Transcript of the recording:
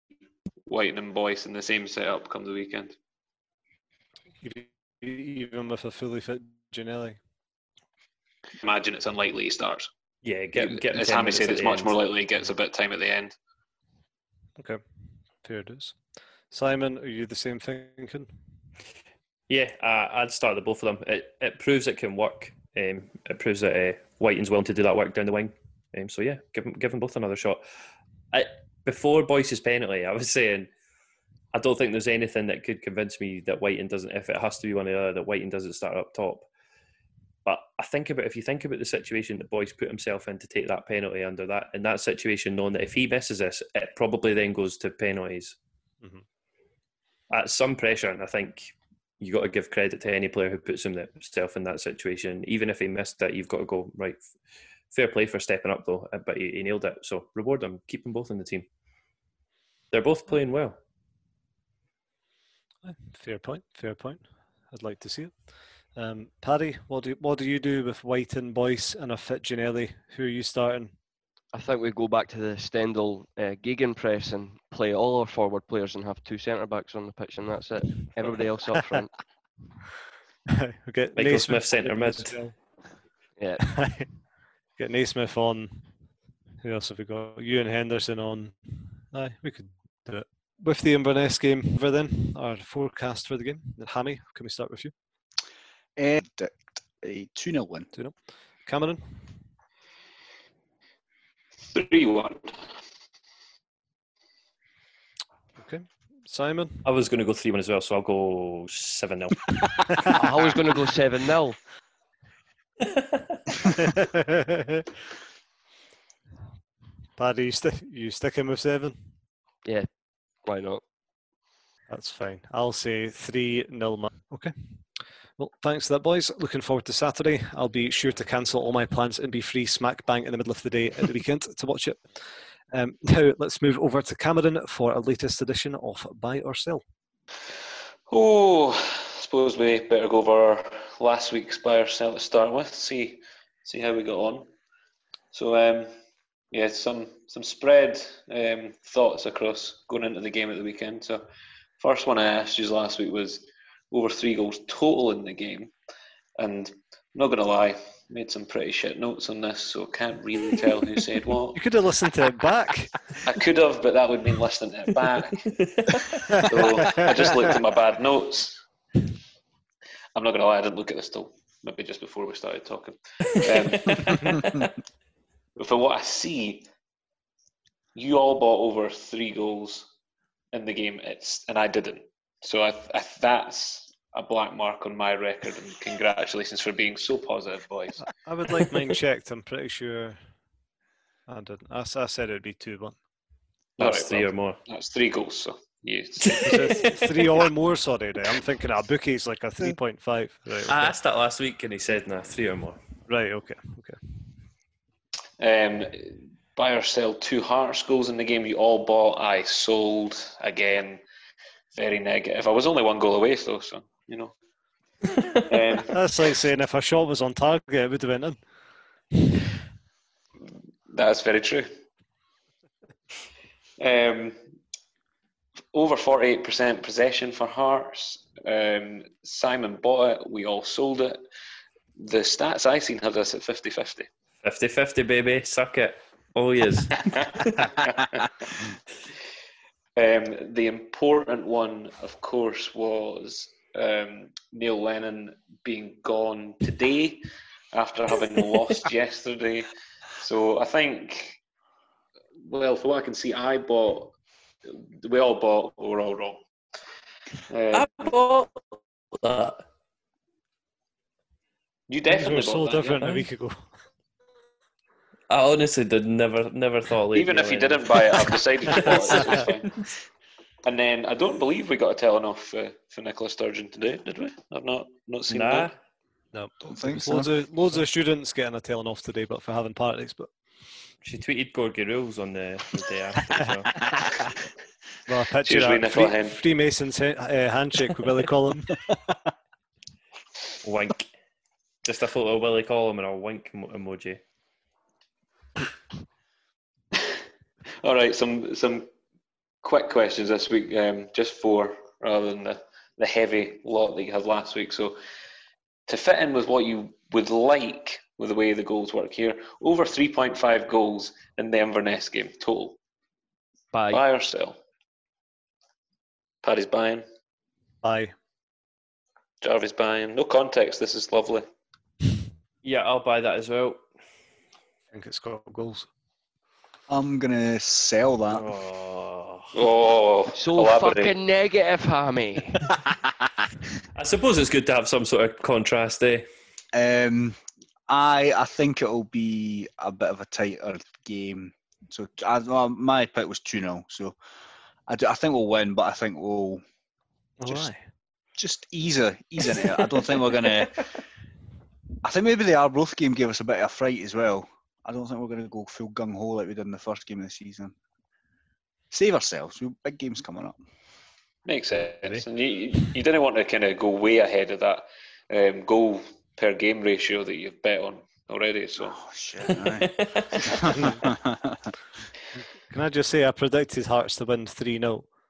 White and Boyce in the same setup come the weekend? Even with a fully fit Ginnelly. Imagine it's unlikely he starts. Yeah, get, get As 10 Hammy said, it's much end. more likely he gets a bit of time at the end. Okay, fair dues. Simon, are you the same thinking? Yeah, uh, I'd start the both of them. It it proves it can work. Um, it proves that uh, Wighton's willing to do that work down the wing. Um, so yeah, give them, give them both another shot. I, before Boyce's penalty, I was saying I don't think there's anything that could convince me that Wighton doesn't. If it has to be one or the other, that Wighton doesn't start up top. But I think about if you think about the situation that Boyce put himself in to take that penalty under that in that situation, knowing that if he misses this, it probably then goes to penalties. Mhm. At some pressure, and I think you got to give credit to any player who puts himself in that situation. Even if he missed it, you've got to go right. Fair play for stepping up though, uh, but he, he nailed it. So reward them, keep them both in the team. They're both playing well. Fair point. Fair point. I'd like to see it. Um, Paddy, what do what do you do with White and Boyce and a fit Ginnelly? Who are you starting? I think we go back to the Stendhal uh, press and play all our forward players and have two centre backs on the pitch, and that's it. Everybody else up front. we get Michael Naismith Smith centre mid. well. Yeah, get Naismith on. Who else have we got? Euan Henderson on. Aye, we could do it. With the Inverness game over then, our forecast for the game. Hammy, can we start with you? Uh, predict a 2 0 win. Cameron? 3 1. Okay. Simon? I was going to go three one as well, so I'll go seven 0 I was going to go seven 0 Paddy, you, sti- you sticking with seven? Yeah, Why not? That's fine. I'll say 3 0. Okay. Well, thanks for that, boys. Looking forward to Saturday. I'll be sure to cancel all my plans and be free smack bang in the middle of the day at the weekend to watch it. Um, now, let's move over to Cameron for a latest edition of Buy or Sell. Oh, I suppose we better go over last week's buy or sell to start with. See, see how we got on. So, um, Yeah, some some spread um, thoughts across going into the game at the weekend. So, first one I asked you last week was over three goals total in the game, and I'm not going to lie, made some pretty shit notes on this, so I can't really tell who said what. You could have listened to it back. I could have, but that would mean listening to it back. so I just looked at my bad notes. I'm not going to lie, I didn't look at this till maybe just before we started talking. Um, from what I see, you all bought over three goals in the game, it's and I didn't. So I, I, that's a black mark on my record. And congratulations for being so positive, boys. I would like mine checked. I'm pretty sure I didn't. I, I said it'd be two one. That's right, three well, or more. That's three goals. So you. three or more. Sorry, right? I'm thinking a bookie's like a three point five. Right. Okay. I asked that last week and he said, nah, three or more. Right. Okay. Okay. Um, buy or sell two Hearts goals in the game. You all bought. I sold again. Very negative. I was only one goal away though, so you know. um, That's like saying if a shot was on target, it would have went in. That's very true. Um, over 48% possession for Hearts. Um, Simon bought it. We all sold it. The stats I seen had us at 50 50. 50 50, baby. Suck it. Oh, yes. Um, the important one, of course, was um, Neil Lennon being gone today after having lost yesterday. So I think, well, for what I can see, I bought, we all bought, we were all wrong. Um, I bought that. you Things definitely were bought so that, different yeah. a week ago. I honestly did never never thought Even if you didn't buy it, I've decided to buy it. so it's fine. And then I don't believe we got a telling off uh, for Nicola Sturgeon today, did we? I've not not seen Nah. that. No, Don't think so. loads of loads of students getting a telling off today, but for having parties. But She tweeted Gorgie rules on the, the day after. So. well, I picture Cheers, that Nicola free, Hen. Freemason's ha- uh, handshake with Willie Collum. wink. Just a photo of Willie Collum and a wink emo- emoji. All right, some some quick questions this week, um, just four rather than the, the heavy lot that you had last week. So, to fit in with what you would like with the way the goals work here, over 3.5 goals in the Inverness game total. Bye. Buy or sell? Paddy's buying. Aye. Jarvis buying. No context. This is lovely. Yeah, I'll buy that as well. I think it's got goals. I'm gonna sell that. Oh. Oh, So elaborate. fucking negative, Hammy. I suppose it's good to have some sort of contrast, eh? Um, I I think it'll be a bit of a tighter game. So I, well, my pick was two 0 So I, do- I think we'll win, but I think we'll Just- Aye. just ease it, ease into it. I don't think we're gonna. I think maybe the Arbroath game gave us a bit of a fright as well. I don't think we're gonna go full gung ho like we did in the first game of the season. Save ourselves. We big games coming up. Makes sense. And you, you didn't want to kind of go way ahead of that um, goal per game ratio that you've bet on already. So Oh shit! Can I just say I predicted Hearts to win 3 0